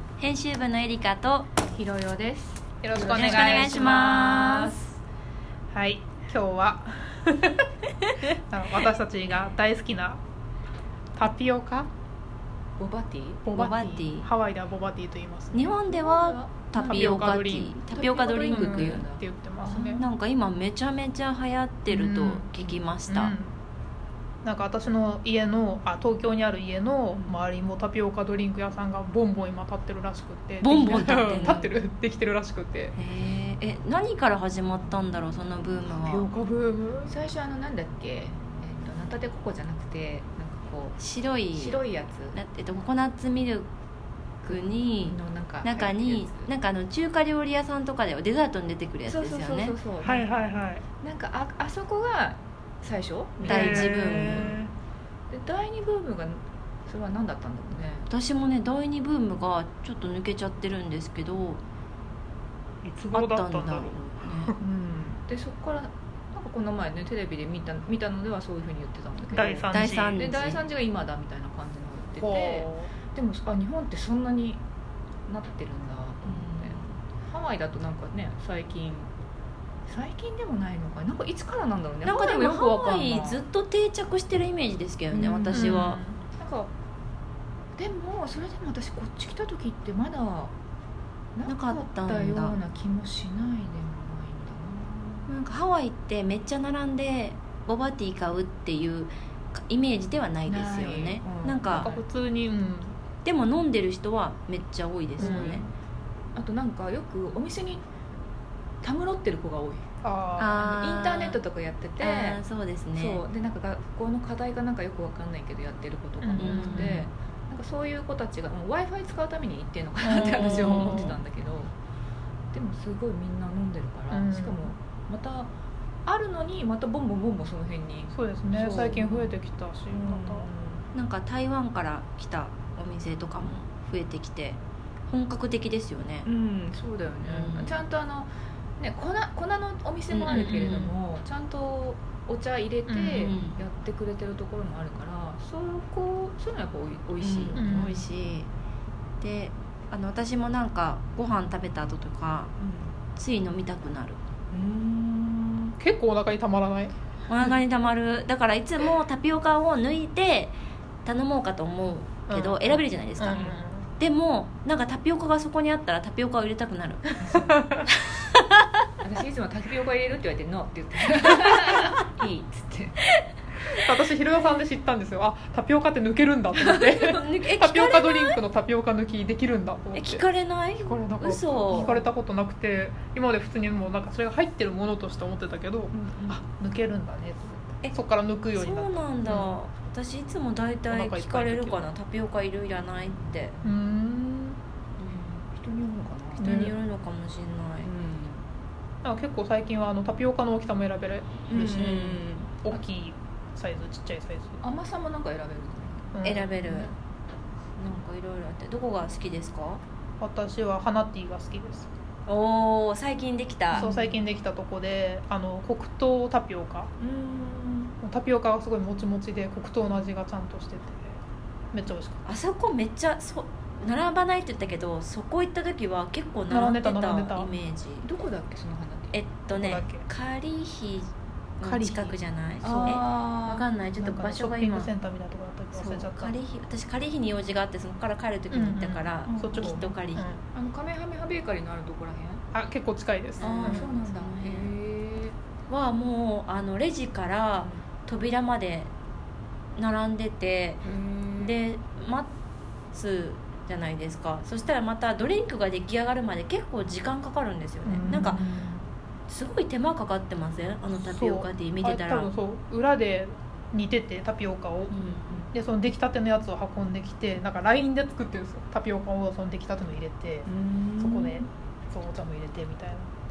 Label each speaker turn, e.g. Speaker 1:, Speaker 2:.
Speaker 1: 編集部のエリカと
Speaker 2: ひろよです。
Speaker 3: よろしくお
Speaker 1: よ
Speaker 3: 願
Speaker 1: ろし
Speaker 3: い
Speaker 1: くお願い
Speaker 3: し
Speaker 1: し
Speaker 3: ま
Speaker 1: ますす。
Speaker 3: はい今日 はあの私たちが大好きなタピオカ
Speaker 2: ボバティ。
Speaker 3: ボバティ
Speaker 1: ボバティ
Speaker 3: ハワイではボバティと言います
Speaker 1: 日本ではタピオカティー、タ
Speaker 2: タ
Speaker 1: ピ
Speaker 2: ピ
Speaker 1: オ
Speaker 2: オ
Speaker 1: カ
Speaker 2: カ
Speaker 1: ド
Speaker 2: ド
Speaker 1: リン
Speaker 2: リン
Speaker 1: ク
Speaker 2: ク
Speaker 1: っ
Speaker 2: ってて
Speaker 1: い
Speaker 2: いうう
Speaker 1: の
Speaker 2: ん
Speaker 3: って言ってますね
Speaker 1: なんか今めちゃめちゃ流行ってると聞きました。
Speaker 3: うんなんか私の家のあ東京にある家の周りもタピオカドリンク屋さんがボンボン今立ってるらしくって
Speaker 1: ボンボン立ってんの
Speaker 3: 立ってるできてるらしくて
Speaker 1: へーえ何から始まったんだろうそのブーム
Speaker 3: タピオ
Speaker 1: は
Speaker 3: カブーム
Speaker 2: 最初あのなんだっけ、えっとナタデココじゃなくてなんかこ
Speaker 1: 白
Speaker 2: う
Speaker 1: い
Speaker 2: 白いや
Speaker 1: なえっとココナッツミルク
Speaker 2: つ
Speaker 1: に
Speaker 2: のなんか
Speaker 1: 中になんかあの中華料理屋さんとかではデザートに出てくるやつ
Speaker 2: そう
Speaker 1: です
Speaker 2: そ
Speaker 1: よ
Speaker 2: う
Speaker 1: ね
Speaker 2: そうそうそう。
Speaker 3: はいはいはい
Speaker 2: なんかああそこが最初。
Speaker 1: 第一
Speaker 2: で
Speaker 1: ブーム
Speaker 3: へ
Speaker 2: 第二ブームがそれは何だったんだろうね。
Speaker 1: 私もね第二ブームがちょっと抜けちゃってるんですけど
Speaker 3: ーいつ
Speaker 1: あ
Speaker 3: 頃
Speaker 1: っ
Speaker 3: だ
Speaker 1: た
Speaker 3: った
Speaker 1: ん
Speaker 3: ん
Speaker 1: だ
Speaker 3: だろ
Speaker 1: ろう
Speaker 3: う
Speaker 1: ね
Speaker 2: うん。でそこからなんかこの前ねテレビで見た見たのではそういう風に言ってたんだけど。
Speaker 3: 第三
Speaker 1: 第
Speaker 3: 次
Speaker 1: 三
Speaker 2: で
Speaker 1: 次
Speaker 2: 第三次が今だみたいな感じの
Speaker 3: ほ
Speaker 2: を
Speaker 3: う
Speaker 2: 言ってて。でもあ日本ってそんなになってるんだと思って、ハワイだとなんかね最近最近でもないのかなんかいつからなんだろうね
Speaker 1: なんかでもハ
Speaker 2: わ
Speaker 1: ワイずっと定着してるイメージですけどね、
Speaker 2: うん
Speaker 1: 私は、
Speaker 2: なんかでもそれでも私こっち来た時ってまだなかったような気もしないでもないんだな
Speaker 1: なんかハワイってめっちゃ並んでボバティ買うっていうイメージではないですよねない
Speaker 2: な
Speaker 1: ん,、
Speaker 2: うん
Speaker 3: なんか
Speaker 1: か
Speaker 3: 普通にうん
Speaker 1: でも飲んでる人はめっちゃ多いですよね、
Speaker 2: あとなんかよくお店にたむろってる子が多いイン
Speaker 3: あ
Speaker 1: あー
Speaker 2: ターネットとかやってて
Speaker 1: あーそうですね
Speaker 2: そうでなんか学校の課題がなんかよくわかんないけどやってることが多く
Speaker 3: う
Speaker 2: て、
Speaker 3: ん
Speaker 2: なんかそういう子たちが w i f i 使うために行ってんのかなって私は思ってたんだけどでもすごいみんな飲んでるから、
Speaker 3: うん
Speaker 2: しかもまたあるのにまたボンボンボンボンその辺に
Speaker 3: あそうですね
Speaker 2: そう
Speaker 3: 最近増えてきたしま
Speaker 1: なんか台湾から来たお店とかも増えてきて本格的ですよね
Speaker 2: う、んそうだよね、
Speaker 1: うん
Speaker 2: ちゃんとあの、ね、粉粉のお店もあるけれども、ちゃんとお茶入れて
Speaker 3: うんうん
Speaker 2: やってくれてるところもあるから、そこそういうのはやっぱおいおいしい、
Speaker 1: う
Speaker 2: うん
Speaker 1: ん美味しいであの私もなんかご飯食べた後とかつい飲みたくなる
Speaker 2: うん
Speaker 3: た結構お腹にたまらない
Speaker 1: お腹にたまるだからいつもタピオカを抜いて頼もうかと思うけど、
Speaker 3: うん
Speaker 1: 選べるじゃないですか、でもなんかタピオカがそこにあったらタピオカを入れたく なる
Speaker 2: 私いつもタピオカ入れるって言われて「ノー」って言って「いい」っつって
Speaker 3: 私ひろやさんで知ったんですよあタピオカって抜けるんだと思って
Speaker 1: え
Speaker 3: タ
Speaker 1: 聞
Speaker 3: ピオカ
Speaker 1: かれ
Speaker 3: ドリンクのタピオカ抜きできるんだと思っ
Speaker 1: え
Speaker 3: て
Speaker 1: 聞かれない
Speaker 3: 聞かれなかった
Speaker 1: 嘘
Speaker 3: 聞かれたことなくて今まで普通にもうなんかそれが入ってるものとして思ってたけどあ抜けるんだね
Speaker 1: え
Speaker 3: そっから抜くよう
Speaker 1: そ
Speaker 3: になっ
Speaker 1: う
Speaker 3: た
Speaker 1: なんだ、
Speaker 3: うん
Speaker 1: 私いつも大
Speaker 3: お腹い
Speaker 1: 体
Speaker 3: っぱい
Speaker 1: 聞かれるか
Speaker 3: の
Speaker 1: なタピオカいるいらないって、
Speaker 3: うーん
Speaker 2: 人によるのかな
Speaker 1: 人によるのかもしれない、
Speaker 3: なんか結構最近はあのタピオカの大きさも選べる
Speaker 2: うん
Speaker 3: し、大きいサイズちっちゃいサイズ、
Speaker 2: 甘さもなんか選べる
Speaker 3: うん
Speaker 1: 選べる、なんかいろいろあってどこが好きですか
Speaker 3: 私は花ティーが好きです
Speaker 1: おお最近できた
Speaker 3: そう最近できたとこであの黒糖タピオカ
Speaker 2: うん
Speaker 3: タピオカがすごいもちもちで黒糖の味がちゃんとしててめっちゃ美味しかっ
Speaker 1: あそこめっちゃそ並ばないって言ったけどそこ行った時は結構並んでた
Speaker 3: 並んでた
Speaker 1: イ
Speaker 3: 並ん
Speaker 1: メージ
Speaker 2: どこだっけその花って
Speaker 1: えっとね
Speaker 3: どこだっ
Speaker 1: カリヒの近くじゃな
Speaker 3: カ
Speaker 1: い
Speaker 3: リヒ
Speaker 1: え
Speaker 2: あ
Speaker 1: わか
Speaker 2: ん
Speaker 1: んない
Speaker 3: た
Speaker 1: ちょっと
Speaker 3: なんか
Speaker 1: 場
Speaker 3: ねショ
Speaker 1: 所が
Speaker 3: ッピン
Speaker 1: 今
Speaker 3: グセンターみたいなとこだった
Speaker 1: そ
Speaker 3: り忘れちゃ
Speaker 1: う
Speaker 3: った
Speaker 1: カリヒ私カリヒに用事があってそこから帰る時に行ったから、
Speaker 2: うんうん
Speaker 3: そっち
Speaker 1: き
Speaker 3: も
Speaker 1: っとカリヒ、
Speaker 3: うん
Speaker 2: あのカメハメハベーカリーのあるとこらへん
Speaker 3: あ結構近いです
Speaker 1: あー
Speaker 3: うん
Speaker 1: そうなんだ
Speaker 2: へえ
Speaker 1: はもうあのレジから扉まで並んでてで待つじゃないですかそしたらまたドリンクが出来上がるまで結構時間かかるんですよね、
Speaker 3: うん
Speaker 1: なんかすごい手間かかってませんあのタピオカティー見てたら
Speaker 3: あれ多分そう裏で煮ててタピオカを、
Speaker 1: う
Speaker 3: でその出来たてのやつを運んできてなんかラインで作ってるんですよタピオカをその出来たての入れて、そこでそうお茶も入れてみたいな